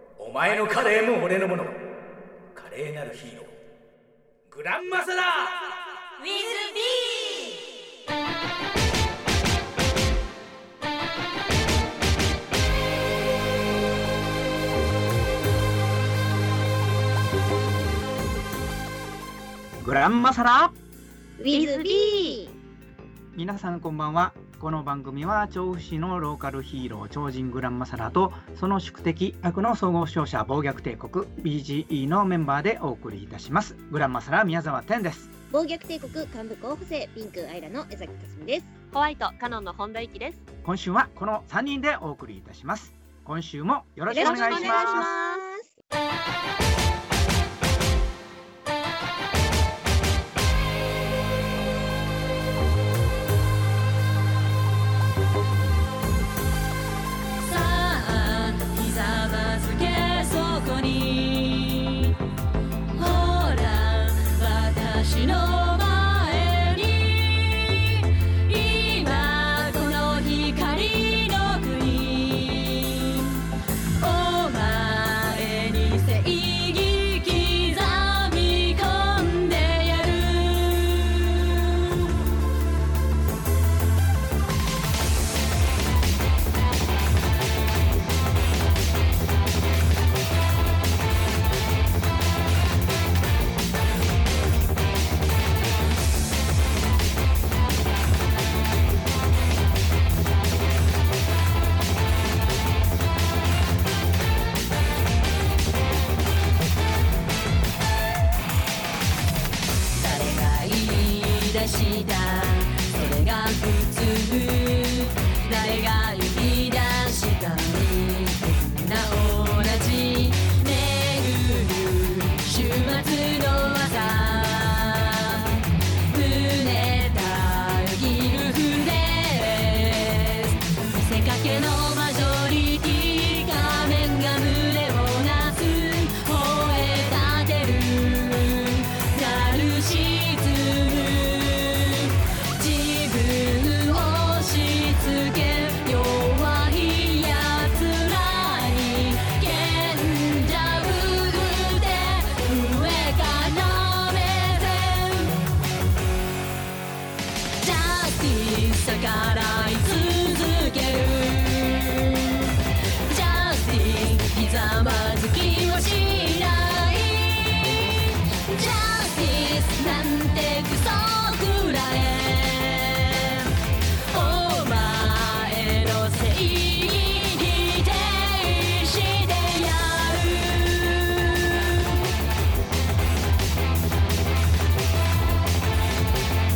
お前のカレーも俺のものカレーなるヒーローグランマサラウィズビグランマサラウィズビー皆さんこんばんはこの番組は調布市のローカルヒーロー超人グランマサラとその宿敵悪の総合勝者暴虐帝国 BGE のメンバーでお送りいたしますグランマサラ宮沢天です暴虐帝国幹部候補生ピンクアイラの江崎かすみですーホワイトカノンの本田由紀です今週はこの3人でお送りいたします今週もよろしくお願いしよろしくおます願いしまさあひざまずけそこにほら私の前に今この光の国お前に正義刻み込んでやる誰が言い出したそれが普通誰が言い出したみんな同じ巡る週末の朝胸たぎるフレーズ見せかけのマジョリティ仮面が胸をなす吠え立てるナルシズム自分を押し付け弱いやつらに賢者ぶって上から目線ジャスティス逆らい続けるジャスティスひざまずきをしないジャスティスなんてクソくらえお前の正義に停してやる